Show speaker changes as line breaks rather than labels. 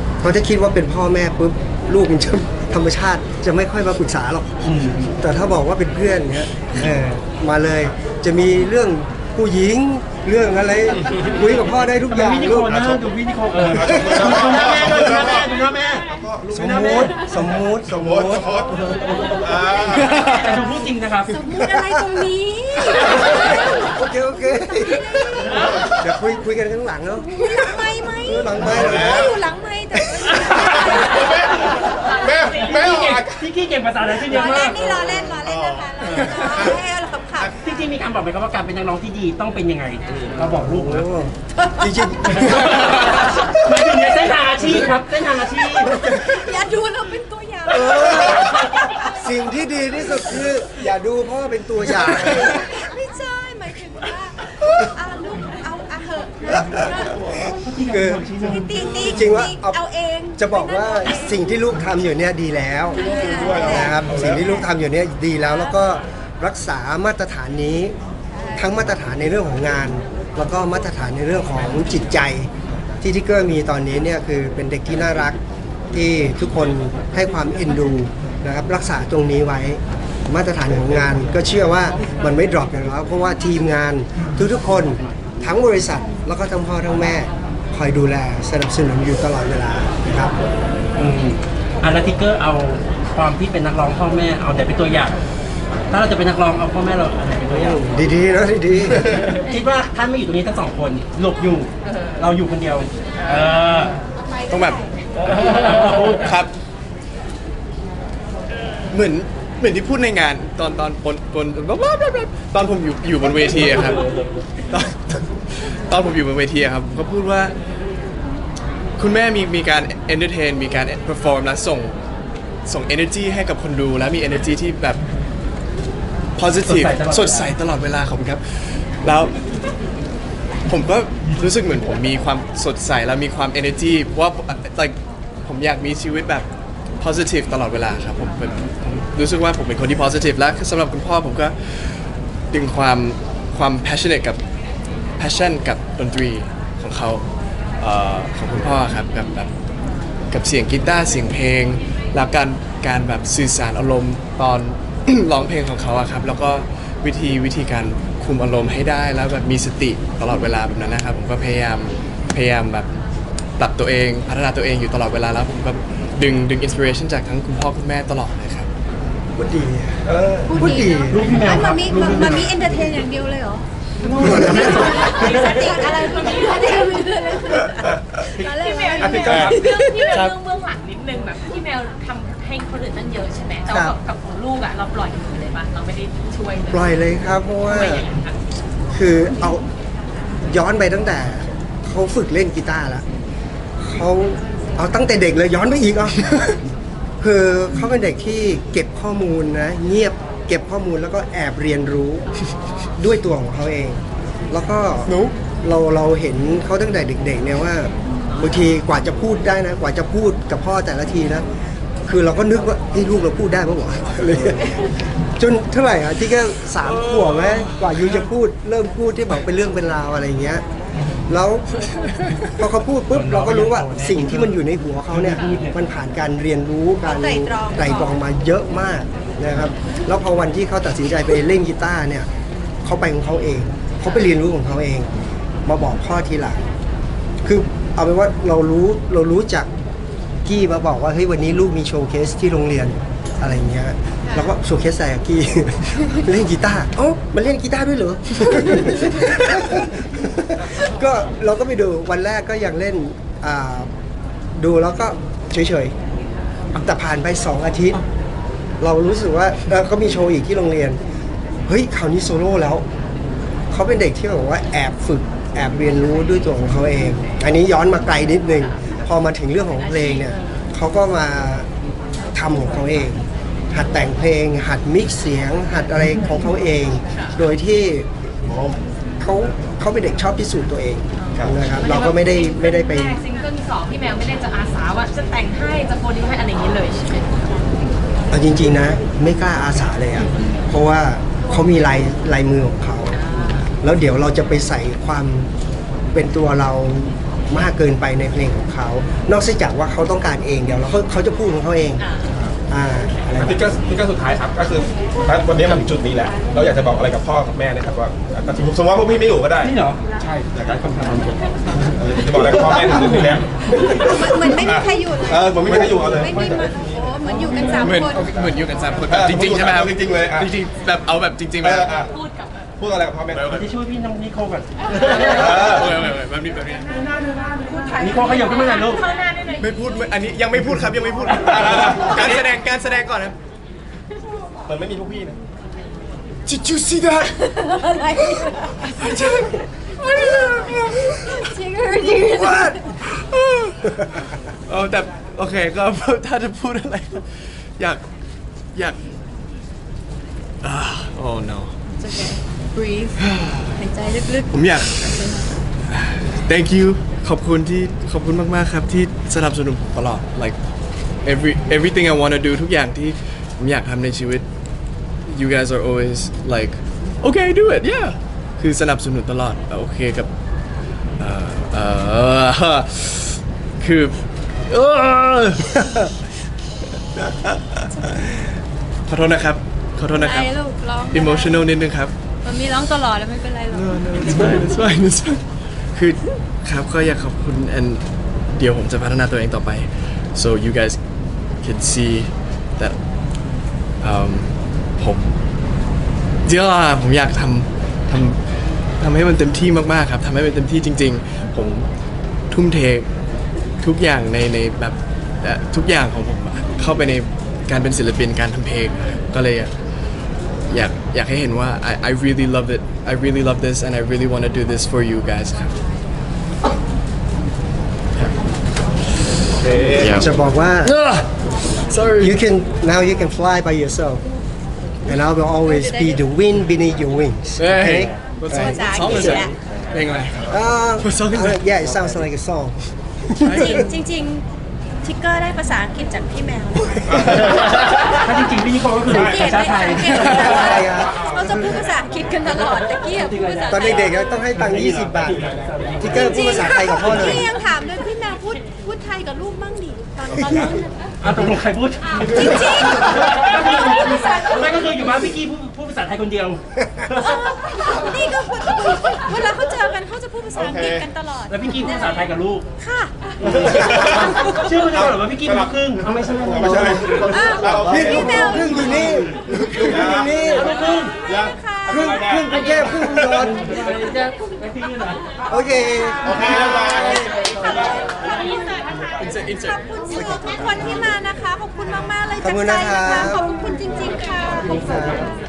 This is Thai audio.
เพราะถ้าคิดว่าเป็นพ่อแม่ปุ๊บลูกมันจะธรรมชาติจะไม่ค่อยมาปรึกษาหรอก แต่ถ้าบอกว่าเป็นเพื่อนเนี้ยเออมาเลยจะมีเรื่อง ผู้หญิงเรื่องอะไรคุยกับพ่อได้ทุกอย่าง
วินิ
ลู
โค
ก
นะดูวินิโคเออดูหน้าแม่ด้วยดูหน้าแม่ดูหน้าแม่
สมมติสมมติสมม
โอ๊ต
ติ
โอ๊ตอ่า
แต่ดูพูดจริงนะครับ
สมมุติอะไรตรงนี้
โอเคโอเคเดี๋ยวคุยคุยกันข้างหลังเนาะ
หลังไม้ไหม
เออหลังไมค์
เอออยู่หลังไม้แต่
แม่แม่
พี่
อ
เก่ง
อก
พี่กี้เก่งภาษาอะไรที่เย
ร
อะ
อเล่
มานก
นี่รอเล่นรอเล่นนะคะรอเล่น รอให้เราขำๆ
จริงๆมีการบอกไหมครับว่าการเป็นนักร้องที่ดีต้องเป็นยังไงเราบอกลูก
โอ้
นะ
จริง
หมายถึงในเส้นทางอาชีพครับเส้นทางอาชีพ
อย่าดูเราเป็นตัวอย่าง
ๆเออสิ่งที่ดีที่สุดคือ อย่าดูพ่อเป็นตัวอย่าง
ไม่ใช่หมายถึงว่าเอาลูกเอาเอาเหอะ
คือ
ตีตี
จริงๆว่าเอา
เอาเอง
จะบอกว่าสิ่งที่ลูกทำอยู่เนี่ยดีแล้วนะครับสิ่งที่ลูกทำอยู่เนี่ยดีแล้วแล้วก็ รักษามาตรฐานนี้ ทั้งมาตรฐานในเรื่องของงาน แล้วก็มาตรฐานในเรื่องของจิตใจ ที่ทิกเกอร์มีตอนนี้เนี่ยคือเป็นเด็กที่น่ารักที่ทุกคนให้ความเอ็นดูนะครับรักษาตรงนี้ไว้มาตรฐานของงาน ก็เชื่อว่ามันไม่ดรอปอย่างแล้วเพราะว่าทีมงานทุกๆคนทั้งบริษัทแล้วก็ทั้งพ่อทั้งแม่ คอยดูแลสนับสนุนอยู่ตลอดเวลานะครับ
อืมอะแล้วทิเกอร์เอาความที่เป็นนักร้องพ่อแม่เอาแต่เป็นตัวอย่าง ถ้าเราจะเป็นนักร้องเอาพ่อแม่เราอะไรเป็นตัวอย่าง
ดีๆนะดี
คิดว่าท่านไม่อยู่ตรงนี้ทั้งสองคนหลบอยู่เราอยู่คนเดียวเออ
ต้องแบบ ครับ เหมือนเหมือนที่พูดในงานตอนตอนบนบนตอนผมอยู่อยู่บนเวทีอะครับตอนตอนผมอยู่บนเวทีอะครับผมก็พูดว่า คุณแม่มีมีการ entertain มีการ perform และส่งส่ง energy ให้กับคนดู แล้วมี energy ที่แบบ positive สดใส ตลอดเวลาขอบคุณครับ แล้วผมก็รู้สึกเหมือนผมมีความสดใสแล้วมีความ energy เพราะว่า like ผมอยากมีชีวิตแบบ positive ตลอดเวลาครับผมเป็นผมรู้สึกว่าผมเป็นคนที่ positive และสำหรับคุณพ่อผมก็ดึงความความ passionate กับ passion กับดนตรีของเขาเอ่อของคุณพ่อครับกับแบบ กับเสียงกีตาร์เสียงเพลง แล้วการการแบบสื่อสารอารมณ์ตอน ร้องเพลงของเขาอะครับ แล้วก็วิธีวิธีการคุมอารมณ์ให้ได้แล้วแบบมีสติตลอดเวลาแบบนั้นนะครับ ผมก็พยายามพยายามแบบปรับตัวเองพัฒนาตัวเองอยู่ตลอดเวลาแล้วผมก็ดึงดึงอินสปิเรชันจากทั้งคุณพ่อคุณแม่ตลอดเลยครับ
ๆพูดดีเออพูดดี
ลูกพี่แมวค
มั
รับ
มี
ลูกพี่แม
มัน
ว
มีเอนเตอร์เทนอย่างเดียวเลยเหรอมีสติอะไรมันมีสติมีเลยอะไร
พี่แมว
อะไร
พี่แมวเรื่องพี่แมว
ครับ
เรื่องเบื้องหลังนิดนึงแบบพี่แมวทำให้คนอื่นตั้งเยอะใช่ไหมแต่
ครั
ว่า
บ
กับของ ลูกอะเราปล่อยมือเลยปะเราไม่ได้ช่วยเลย
ปล่อยเลยครับเพราะว่า
ไม่อย่างนั้นค่ะ
คือเอาย้อนไปตั้งแต่เขาฝึกเล่นกีตาร์แล้วเขาเอาตั้งแต่เด็กเลยย้อนไปอีกอะ คือเขาเป็นเด็กที่เก็บข้อมูลนะเงียบเก็บข้อมูลแล้วก็แอบเรียนรู้ ด้วยตัวของเขาเอง แล้วก็เราเราเห็นเขาตั้งแต่เด็กๆเนี่ยว่าบางทีกว่าจะพูดได้นะ กว่าจะพูดกับพ่อแต่ละทีนะ คือเราก็นึกว่าไอ้ลูกเราพูดได้ปะวะอะไรจนเท่าไหร่อะที่ก็สามขวบไหมกว่ายูจะพูดเริ่มพูดที่บอกเป็นเรื่องเป็นราวอะไรเงี้ย แล้วพอเขาพูดปุ๊บเราก็รู้ว่าสิ่งที่มันอยู่ในหัวเขาเนี่ยมันผ่านการเรียนรู้การ
ไตร่ตรอง
ไตรตรองมาเยอะมากนะครับ แล้วพอวันที่เขาตัดสินใจไปเล่นกีตาร์เนี่ยเขาไปของเขาเองเขาไปเรียนรู้ของเขาเอง มาบอกพ่อทีหลังคือเอาเป็นว่าเรารู้เรารู้จัก กี้มาบอกว่าเฮ้ยวันนี้ลูกมีโชว์เคสที่โรงเรียนอะไรเงี้ยเราก็โชว์เคสใส่กี้ เล่นกีตาร์เอ้มันเล่นกีตาร์ด้วยเหรอ ก็เราก็ไปดูวันแรกก็ยังเล่นดูแล้วก็เฉยๆแต่ผ่านไปสองอาทิตย์ เรารู้สึกว่าเออเขามีโชว์อีกที่โรงเรียน เฮ้ยคราวนี้โซโล่แล้วเขาเป็นเด็กที่แบบว่าแอบฝึกแอบเรียนรู้ด้วยตัวของเขาเอง อันนี้ย้อนมาไกลนิดนึง พอมาถึงเรื่องของเพลงเนี่ยเขาก็มาทำของเขาเอง หัดแต่งเพลง หัดมิกซ์เสียง หัดอะไรของเขาเอง โดยที่เขาเขาเป็นเด็กชอบพิสูจน์ตัวเองนะครับเราก็ไม่ได้ไม่ได้ไป
แรกซิงเกิลสองพี่แมวไม่ได้จะอาสาว่าจะแต่งให้จะโปรดิวให้อะไรอย่างนี้เลยใช่ไหม
เอาจริง ๆ นะ ไม่กล้าอาสาเลยอะเพราะว่าเขามีลายลายมือของเขาแล้วเดี๋ยวเราจะไปใส่ความเป็นตัวเรา มากเกินไปในเพลงของเขา นอกจากว่าเขาต้องการเองเดี๋ยวเราเขาเขาจะพูดของเขาเองอ่าอะไรแบบ
ที่
นี้
ก็ที่ก็สุดท้ายครับก็คือวันนี้มันถึงจุดนี้แหละ เราอยากจะบอกอะไรกับพ่อกับแม่นะครับว่าอะสมมติว่าพวกพี่ไม่อยู่ก็ได้
นี่เหรอ
ใช่อยากได้คำถามเออจะบอกอะไรกับพ่อแม่ถึงจุดนี้แล้ว
เหมือนไม่มีใครอยู่เลย
เออผมไม่มีใครอยู่เอาเลย
ไม่มีมาโอ้เหมือนอยู่กันสาม
เหมือน
คน
เหมือนอยู่กันสามคน
เออ
จริงๆใช่ไหมครับ
จริงๆเลยอะ
จริงๆแบบเอาแบบจริงๆไหม
เอ
ค
อ
รับ
อะ
พูดกับ
พูดอะไรกับพ่อแม่
ที่ช่วยพี่น้องนิโคก่อน
โอ้ยโอ้ยโอ้ยแบบนี้แบบนี้
นิโคขยับขึ้นมาหน่อยลูก
เข้าหน้าได้เลย
ไม่พูดไม่อันนี้ยังไม่พูดครับยังไม่พูดการแสดงการแสดงก่อนนะ
มันไม่มีพวกพี่นะ
Did you see that
อะไรจริงหรือจริง
What
เออแต่โอเคก็ถ้าจะพูดอะไรก็อยากอยากอ่า oh no
breathe หายใจลึก
ผมอยาก thank you ขอบคุณที่ขอบคุณมาก ๆ ครับ ที่สนับสนุนผมตลอด like every everything I want to do ทุกอย่างที่ผมอยากทำในชีวิต you guys are always like okay do it yeah คือสนับสนุนตลอดโอเคกับเอ่อเอ่อคือเอ่อขอโทษนะครับ ขอโทษ
ๆ
นะครับ
ไอ้ลูกร้อง
emotional นิดนึงครับ
มันมีร้องตลอดแล้วไม่เป็นไรหรอก
no no it's fine it's fine it's fine คือครับก็อยากขอบคุณ and เดี๋ยวผมจะพัฒนาตัวเองต่อไป so you guys can see that um ผมเดี๋ยวอะผมอยากทำทำทำให้มันเต็มที่มากๆครับทำให้มันเต็มที่จริง ๆ ผมทุ่มเททุกอย่างในในแบบเอ่อทุกอย่างของผมอะเข้าไปในการเป็นศิลปินการทำเพลงก็เลยอยาก อยากอยากให้เห็นว่า I I really love it. I really love this and I really want to do this for you guys.
จะบอกว่า
Sorry.
You can now you can fly by yourself. And I will always be the wind beneath your wings okay?
Hey What song What's that? Song is that? เพลงอะไร
uh, yeah it sounds like a song.
จริงจริงๆ ทิกเกอร์ได้ภาษาอังกฤษจากพี่แมวนะคะ
ถ้าจริงๆพี่นิโคก็คือ
สังเกต
ภา
ไหม
ษาไทย
สังเกตไหมเขาจะพูดภาษาอังกฤษกันตลอดตะกี้อะพูดภาษา
ตอนเด็กๆก็ต้องให้ตังค์20 บาททิกเกอร์พูดภาษาไทยกับพ่อเลย
พี่ยังถามเลยพี่แมว พูดพูดไทยกับลูกบ้างดิตอนตอนนั้นน่ะ
อะตกลงใครพูด
จริงๆภาษา
ไม่ก็คืออยู่บ้านพี่กี้พูดพูดภาษาไทยคนเดียว
นี่ก็พูดเวลาเขาเจอกันเขาจะพูดภาษาอังกฤษกันตลอด
แล้วพี่กี้พูดภาษาไทยกับลูก
ค่ะ
เชื่อไหมเหรอว่าพี่กี้เป็นลูกครึ่งเอาไม่ใช่
ไม่ใช่
อ้าว
พี่
พี่แมว
ครึ่งอยู่นี่ครึ่งอยู่นี่
ลูกครึ่ง
ค่ะ
ครึ่งครึ่งกรุงเทพครึ่งอุดร
แล้วพี่นี่นะ
โอเค
โอเคบ๊ายบาย
insert
ข
insert
อบคุณทุกคนที่มานะคะ ขอบคุณมากๆเลย
ขอบ
จาก
คุณ
ใจ
นะ
นะคะ
ครับ
ขอบคุณจริง ๆ ค่ะ ขอบคุณค่